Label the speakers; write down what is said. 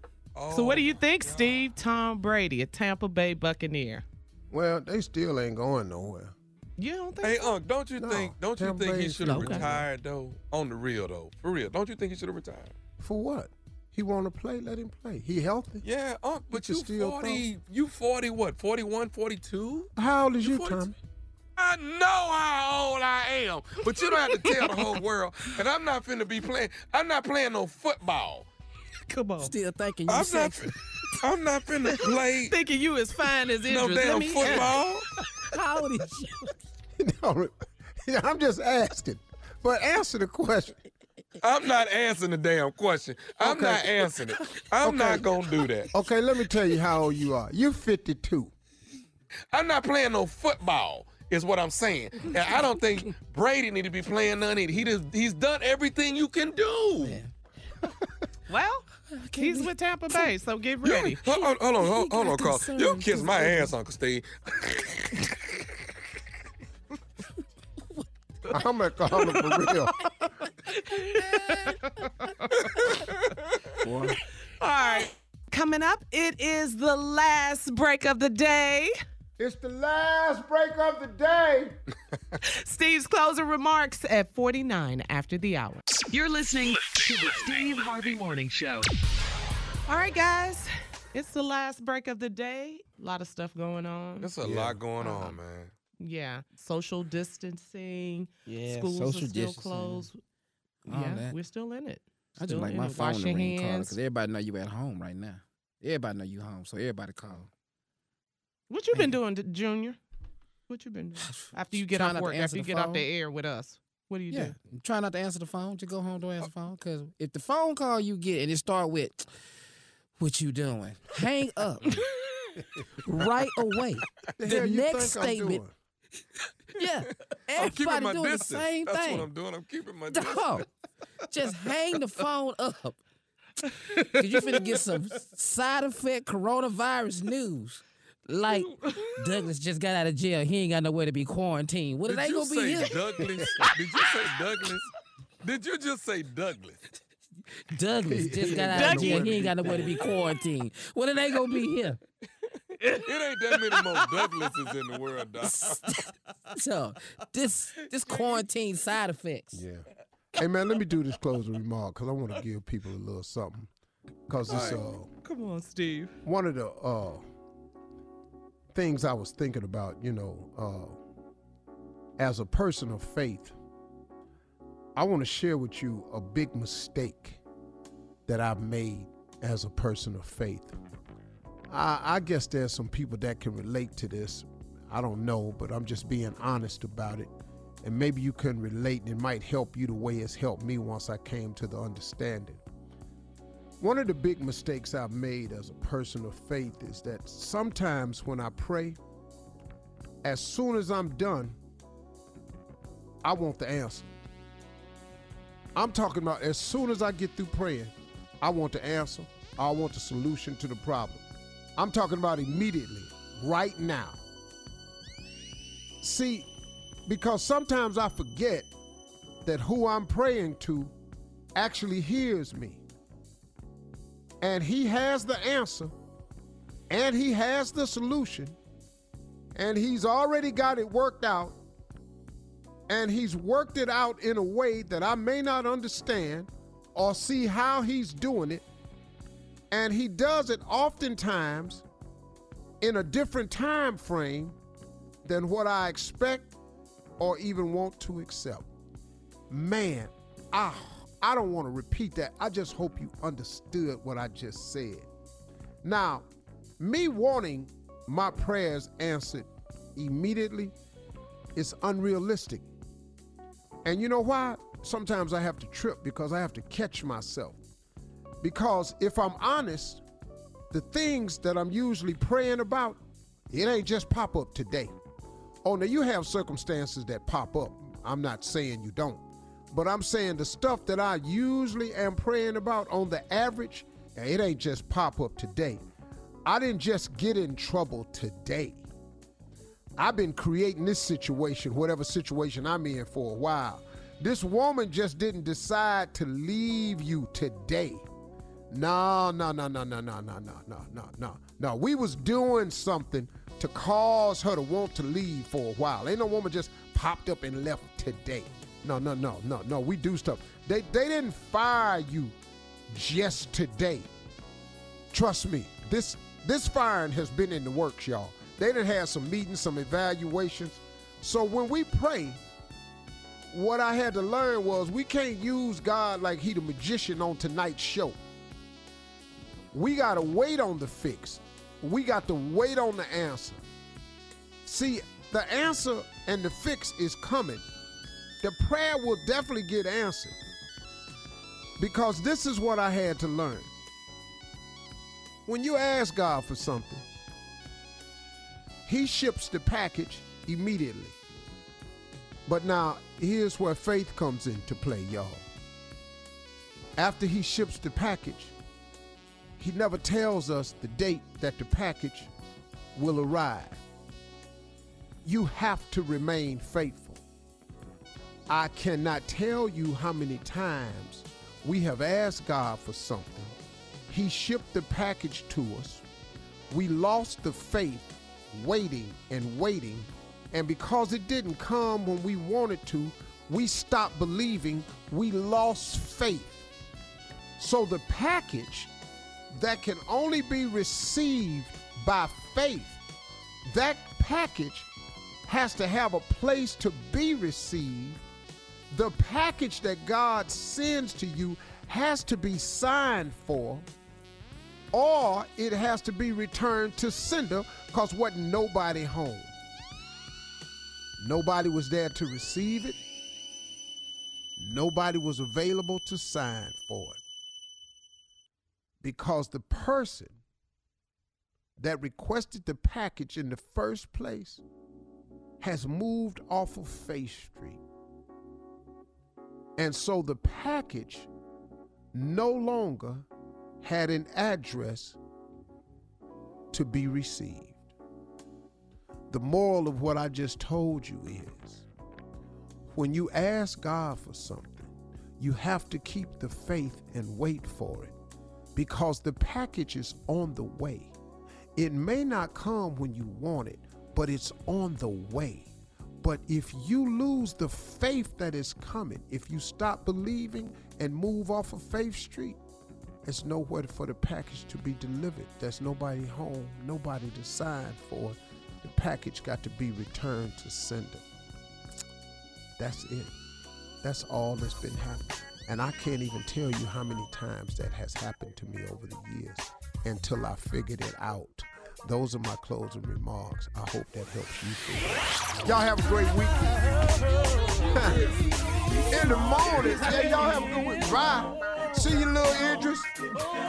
Speaker 1: So what do
Speaker 2: oh
Speaker 1: you think, Steve? Tom Brady, a Tampa Bay Buccaneer.
Speaker 3: Well, they still ain't going nowhere.
Speaker 1: You don't think?
Speaker 2: Hey,
Speaker 1: so?
Speaker 2: Unc, don't you
Speaker 3: No,
Speaker 2: think? Don't you
Speaker 3: Tampa
Speaker 2: think he should have
Speaker 4: okay.
Speaker 2: retired though? On the real though, for real. Don't you think he should have retired?
Speaker 3: For what? He want to play? Let him play. He healthy?
Speaker 2: Yeah, Unc, but
Speaker 3: can
Speaker 2: you
Speaker 3: still
Speaker 2: forty, you forty what? 41, 42?
Speaker 3: How old is
Speaker 2: You
Speaker 3: you, Tommy?
Speaker 2: I know how old I am, but you don't have to tell the whole world. And I'm not finna be playing. I'm not playing no football.
Speaker 1: Come on.
Speaker 4: Still thinking you
Speaker 2: I'm not. I'm not finna play
Speaker 1: Thinking you as fine as Idris.
Speaker 2: no
Speaker 1: Let
Speaker 2: damn
Speaker 1: me-
Speaker 2: football.
Speaker 4: How old is you?
Speaker 3: No, I'm just asking. But answer the question.
Speaker 2: I'm not answering the damn question. I'm
Speaker 3: Okay.
Speaker 2: not answering it. I'm
Speaker 3: Okay.
Speaker 2: not gonna do that.
Speaker 3: Okay, let me tell you how old you are. You're 52.
Speaker 2: I'm not playing no football. Is what I'm saying. And I don't think Brady need to be playing none either. He just, he's done everything you can do.
Speaker 1: Well, he's with Tampa Bay, so get
Speaker 2: You-
Speaker 1: ready.
Speaker 2: hold, hold- hold on, hold, hold on,
Speaker 4: got
Speaker 2: Carl.
Speaker 4: the
Speaker 2: You
Speaker 4: son
Speaker 2: kiss my ass, Uncle Steve.
Speaker 3: I'm gonna for real.
Speaker 1: All right. Coming up, it is the last break of the day.
Speaker 3: It's the last break of the day.
Speaker 1: Steve's closing remarks at 49 after the hour.
Speaker 5: You're listening to the Steve Harvey Morning Show.
Speaker 1: All right, guys. It's the last break of the day. A lot of stuff going on.
Speaker 2: There's a lot going on, uh, man.
Speaker 1: Yeah. Social distancing.
Speaker 4: Yeah,
Speaker 1: Schools
Speaker 4: social
Speaker 1: are still
Speaker 4: distancing.
Speaker 1: closed.
Speaker 4: All
Speaker 1: yeah,
Speaker 4: that.
Speaker 1: we're still in it.
Speaker 4: I just like my
Speaker 1: it.
Speaker 4: phone
Speaker 1: Wash
Speaker 4: to ring
Speaker 1: hands.
Speaker 4: because everybody know you at home right now. Everybody know you home, so everybody call.
Speaker 1: What you been doing, Junior? What you been doing after you get
Speaker 4: Trying
Speaker 1: off work? After you
Speaker 4: the
Speaker 1: get off the air with us, what do you
Speaker 4: yeah,
Speaker 1: do?
Speaker 4: try not to answer the phone. Just go home, don't answer the oh. phone. Because if the phone call you get and it start with, "What you doing?" Hang up right away.
Speaker 3: The
Speaker 4: The, next statement.
Speaker 3: doing?
Speaker 4: Yeah,
Speaker 2: I'm
Speaker 4: everybody
Speaker 2: my
Speaker 4: doing
Speaker 2: distance.
Speaker 4: the same
Speaker 2: That's
Speaker 4: thing.
Speaker 2: what I'm doing. I'm keeping my distance.
Speaker 4: Dog, just hang the phone up. Cause you finna get some side effect coronavirus news. Like Douglas just got out of jail. He ain't got nowhere to be quarantined. What
Speaker 2: Did
Speaker 4: it ain't
Speaker 2: you
Speaker 4: gonna be
Speaker 2: say
Speaker 4: here.
Speaker 2: Douglas? Did you say Douglas? Did you just say Douglas?
Speaker 4: Douglas just got out of jail. He ain't got nowhere to be quarantined. Well, it ain't gonna be here.
Speaker 2: It ain't that many more Douglases in the world, dog.
Speaker 4: So this this quarantine side effects.
Speaker 3: Yeah. Hey man, let me do this closing remark because I want to give people a little something. Cause it's uh
Speaker 1: Come on, Steve.
Speaker 3: one of the uh things I was thinking about, you know, uh as a person of faith, I want to share with you a big mistake that I've made as a person of faith. I, I guess there's some people that can relate to this. I don't know, but I'm just being honest about it. And maybe you can relate and it might help you the way it's helped me once I came to the understanding. One of the big mistakes I've made as a person of faith is that sometimes when I pray, as soon as I'm done, I want the answer. I'm talking about as soon as I get through praying, I want the answer. I want the solution to the problem. I'm talking about immediately, right now. See, because sometimes I forget that who I'm praying to actually hears me. And he has the answer, and he has the solution, and he's already got it worked out, and he's worked it out in a way that I may not understand or see how he's doing it. And he does it oftentimes in a different time frame than what I expect or even want to accept. Man, I I don't want to repeat that. I just hope you understood what I just said. Now, me wanting my prayers answered immediately is unrealistic. And you know why? Sometimes I have to trip because I have to catch myself. Because if I'm honest, the things that I'm usually praying about, it ain't just pop up today. Oh, now you have circumstances that pop up. I'm not saying you don't. But I'm saying the stuff that I usually am praying about on the average, it ain't just pop up today. I didn't just get in trouble today. I've been creating this situation, whatever situation I'm in, for a while. This woman just didn't decide to leave you today. No, no, no, no, no, no, no, no, no, no, no. No, we was doing something to cause her to want to leave for a while. Ain't no woman just popped up and left today. No, no, no, no, no. We do stuff. They they didn't fire you just today. Trust me, this this firing has been in the works, y'all. They didn't have some meetings, some evaluations. So when we pray, what I had to learn was we can't use God like he the magician on tonight's show. We got to wait on the fix. We got to wait on the answer. See, the answer and the fix is coming. The prayer will definitely get answered. Because this is what I had to learn. When you ask God for something, he ships the package immediately. But now, here's where faith comes into play, y'all. After he ships the package, he never tells us the date that the package will arrive. You have to remain faithful. I cannot tell you how many times we have asked God for something. He shipped the package to us. We lost the faith waiting and waiting. And because it didn't come when we wanted to, we stopped believing. We lost faith. So the package that can only be received by faith, that package has to have a place to be received. The package that God sends to you has to be signed for, or it has to be returned to sender because wasn't nobody home. Nobody was there to receive it. Nobody was available to sign for it. Because the person that requested the package in the first place has moved off of Faith Street. And so the package no longer had an address to be received. The moral of what I just told you is when you ask God for something, you have to keep the faith and wait for it because the package is on the way. It may not come when you want it, but it's on the way. But if you lose the faith that is coming, if you stop believing and move off of Faith Street, there's nowhere for the package to be delivered. There's nobody home, nobody to sign for. The package got to be returned to sender. That's it. That's all that's been happening. And I can't even tell you how many times that has happened to me over the years until I figured it out. Those are my closing remarks. I hope that helps you. Figure. Y'all have a great week. In the morning, yeah, y'all have a good week. Bye. See you, little Idris.